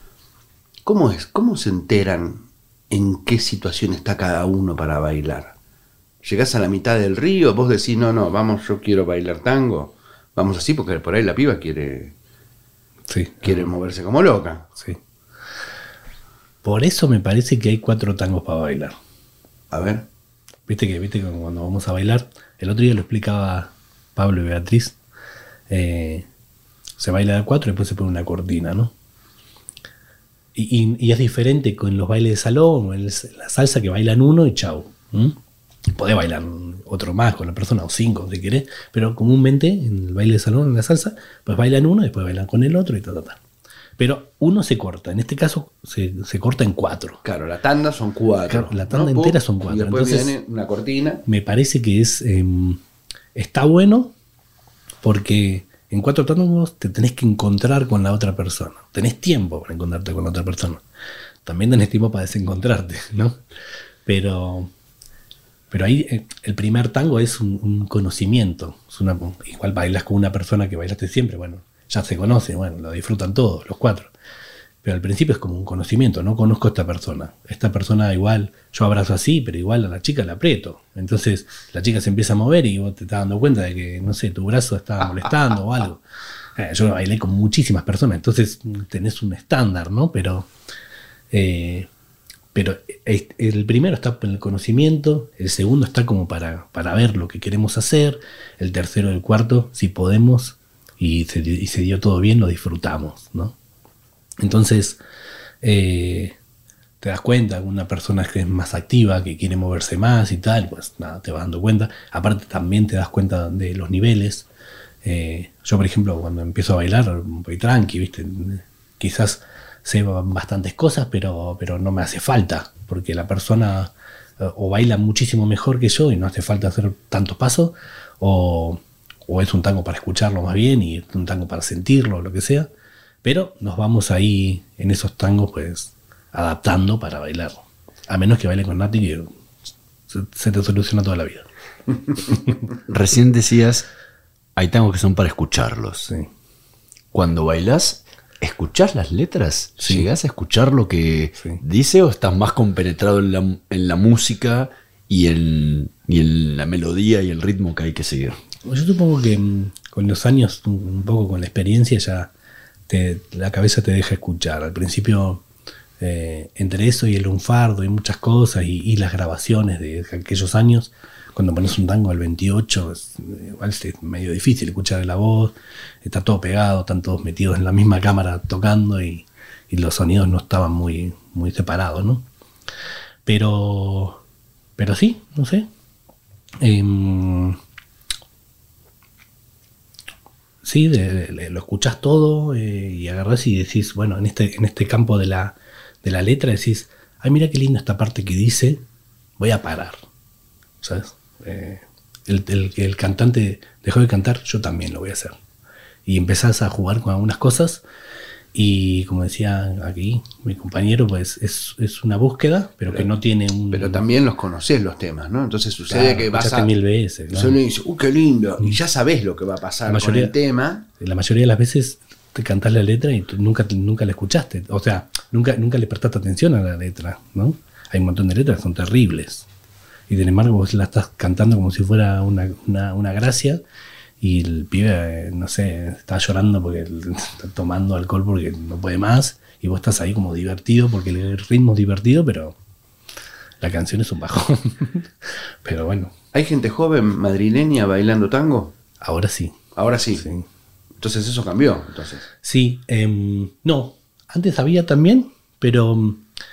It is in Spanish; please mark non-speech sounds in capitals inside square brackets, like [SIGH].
¿Cómo es? ¿Cómo se enteran en qué situación está cada uno para bailar? Llegás a la mitad del río, vos decís, no, no, vamos, yo quiero bailar tango. Vamos así, porque por ahí la piba quiere, Sí. quiere moverse como loca. Sí. Por eso me parece que hay cuatro tangos para bailar. A ver. Viste que, viste que cuando vamos a bailar, el otro día lo explicaba Pablo y Beatriz, eh, se baila de cuatro y después se pone una cortina, ¿no? Y, y- y es diferente con los bailes de salón o en la salsa que bailan uno y chau. ¿m? Podés bailar otro más con la persona o cinco si querés, pero comúnmente en el baile de salón, en la salsa, pues bailan uno, después bailan con el otro y ta, ta, ta. Pero uno se corta, en este caso se, se corta en cuatro. Claro, la tanda son cuatro. La tanda entera son cuatro, Y después entonces- viene una cortina. me parece que es em, está bueno porque en cuatro tangos te tenés que encontrar con la otra persona. Tenés tiempo para encontrarte con la otra persona. También tenés tiempo para desencontrarte, [LAUGHS] ¿no? Pero, pero ahí eh, el primer tango es un, un conocimiento. Es una, igual bailas con una persona que bailaste siempre, bueno, ya se conoce, bueno, lo disfrutan todos, los cuatro. Pero al principio es como un conocimiento, no conozco a esta persona. Esta persona igual, yo abrazo así, pero igual a la chica la aprieto. Entonces la chica se empieza a mover y vos te estás dando cuenta de que, no sé, tu brazo está [LAUGHS] molestando o algo. Eh, yo bailé con muchísimas personas, entonces mm, tenés un estándar, ¿no? Pero, eh, pero el primero está en el conocimiento, el segundo está como para, para ver lo que queremos hacer, el tercero y el cuarto, si podemos y se, y se dio todo bien, lo disfrutamos, ¿no? Entonces, eh, te das cuenta, una persona que es más activa, que quiere moverse más y tal, pues nada, te vas dando cuenta. Aparte también te das cuenta de los niveles. Eh, yo, por ejemplo, cuando empiezo a bailar, voy tranqui, ¿viste? Quizás sé bastantes cosas, pero, pero no me hace falta, porque la persona eh, o baila muchísimo mejor que yo y no hace falta hacer tantos pasos, o, o es un tango para escucharlo más bien y un tango para sentirlo, lo que sea. Pero nos vamos ahí en esos tangos, pues, adaptando para bailar. A menos que baile con Nati, que se, se te soluciona toda la vida. [LAUGHS] Recién decías, hay tangos que son para escucharlos. Sí. Cuando bailás, ¿escuchás las letras? Sí. ¿Llegás a escuchar lo que Sí. dice o estás más compenetrado en la, en la música y en, y en la melodía y el ritmo que hay que seguir? Yo supongo que mm, con los años, un poco con la experiencia, ya la cabeza te deja escuchar. Al principio, eh, entre eso y el lunfardo y muchas cosas, y, las grabaciones de aquellos años, cuando pones un tango al 28, es, eh, es medio difícil escuchar la voz, está todo pegado, están todos metidos en la misma cámara tocando y, y los sonidos no estaban muy, muy separados, ¿no? Pero, pero sí, no sé. Em, sí, lo escuchás todo eh, y agarrás y decís, bueno, en este, en este campo de la, de la letra decís, ay, mira qué linda esta parte que dice, voy a parar. ¿Sabes? Eh, el, el- el cantante dejó de cantar, yo también lo voy a hacer. Y empezás a jugar con algunas cosas y como decía aquí mi compañero, pues es, es una búsqueda, pero, que no tiene un... Pero también los conocés los temas, ¿no? Entonces sucede Claro, que vas a. mil veces, claro. Uno dice, ¡uh, qué lindo! Y ya sabés lo que va a pasar La con mayoría- el tema. La mayoría de las veces te cantás la letra y tú nunca, nunca la escuchaste. O sea, nunca, nunca le prestaste atención a la letra, ¿no? Hay un montón de letras que son terribles. Y sin embargo vos la estás cantando como si fuera una, una, una gracia y el pibe, eh, no sé, está llorando porque está tomando alcohol porque no puede más y vos estás ahí como divertido porque el ritmo es divertido, pero la canción es un bajón. [LAUGHS] pero bueno, ¿Hay gente joven madrileña bailando tango? ahora sí. Ahora sí. Sí. Entonces eso cambió. Entonces. Sí, em, no, antes había también, pero em,